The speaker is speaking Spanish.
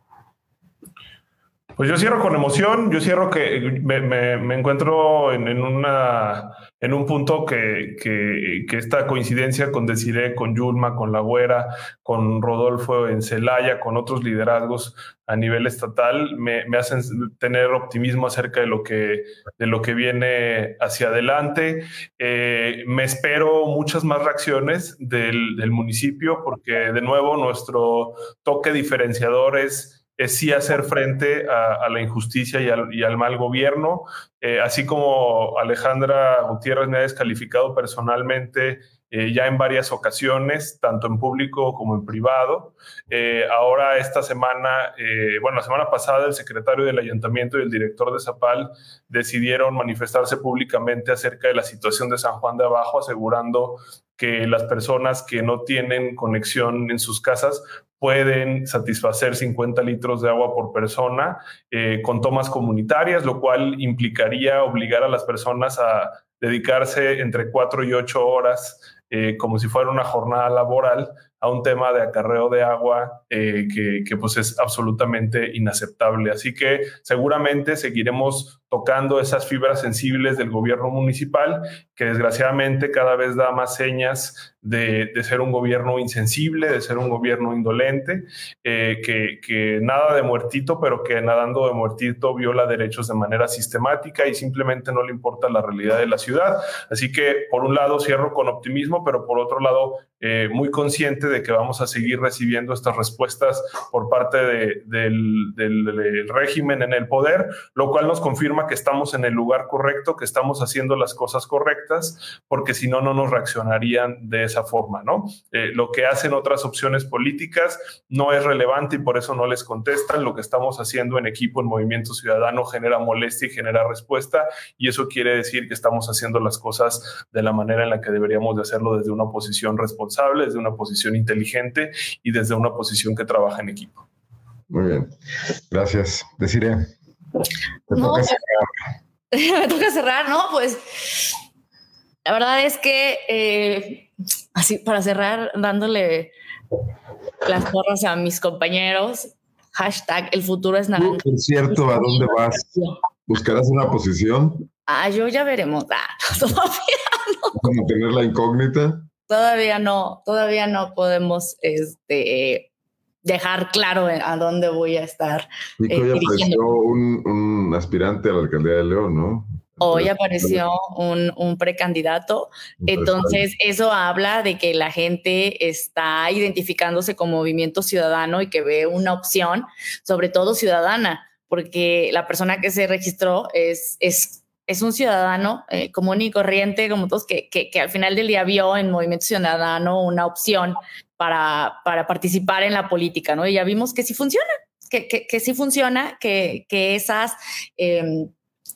Pues yo cierro con emoción, yo cierro que me, encuentro en, una, en un punto que, esta coincidencia con Desiree, con Yulma, con La Güera, con Rodolfo en Celaya, con otros liderazgos a nivel estatal, me, hacen tener optimismo acerca de lo que, de lo que viene hacia adelante. Eh, me espero muchas más reacciones del, del municipio porque de nuevo nuestro toque diferenciador es es sí hacer frente a, la injusticia y al, mal gobierno, eh, así como Alejandra Gutiérrez me ha descalificado personalmente eh, ya en varias ocasiones, tanto en público como en privado. Eh, ahora esta semana, bueno, la semana pasada el secretario del ayuntamiento y el director de Zapal decidieron manifestarse públicamente acerca de la situación de San Juan de Abajo, asegurando que las personas que no tienen conexión en sus casas pueden satisfacer 50 litros de agua por persona eh, con tomas comunitarias, lo cual implicaría obligar a las personas a dedicarse entre 4 y 8 horas eh, como si fuera una jornada laboral a un tema de acarreo de agua eh, que, que, pues es absolutamente inaceptable. Así que seguramente seguiremos tocando esas fibras sensibles del gobierno municipal, que desgraciadamente cada vez da más señas de, ser un gobierno insensible, de ser un gobierno indolente, eh, que, nada de muertito, pero que nadando de muertito viola derechos de manera sistemática y simplemente no le importa la realidad de la ciudad. Así que, por un lado, cierro con optimismo, pero por otro lado, eh, muy consciente de que vamos a seguir recibiendo estas respuestas por parte del, del régimen en el poder, lo cual nos confirma que estamos en el lugar correcto, que estamos haciendo las cosas correctas, porque si no, no nos reaccionarían de esa forma, ¿no? Eh, lo que hacen otras opciones políticas no es relevante y por eso no les contestan. Lo que estamos haciendo en equipo, en Movimiento Ciudadano, genera molestia y genera respuesta, y eso quiere decir que estamos haciendo las cosas de la manera en la que deberíamos de hacerlo desde una posición responsable, desde una posición inteligente y desde una posición que trabaja en equipo. Muy bien. Gracias. Deciré. No, me toca cerrar, ¿no? Pues la verdad es que eh, así para cerrar, dándole las porras a mis compañeros, hashtag el futuro es naranja. Por cierto, ¿a dónde vas? ¿Buscarás una posición? Ah, yo ya veremos. Ah, todavía no. ¿Cómo tener la incógnita? Todavía no, todavía no podemos este, dejar claro a dónde voy a estar. Nico eh, ya apareció un, aspirante a la alcaldía de León, ¿no? Hoy apareció un, un precandidato. Entonces, eso habla de que la gente está identificándose como movimiento ciudadano y que ve una opción, sobre todo ciudadana, porque la persona que se registró es, es, es un ciudadano eh, común y corriente, como todos, que, que, que al final del día vio en Movimiento Ciudadano una opción para, para participar en la política, ¿no? Y ya vimos que sí funciona, que, que, sí funciona, que, que esas... Em,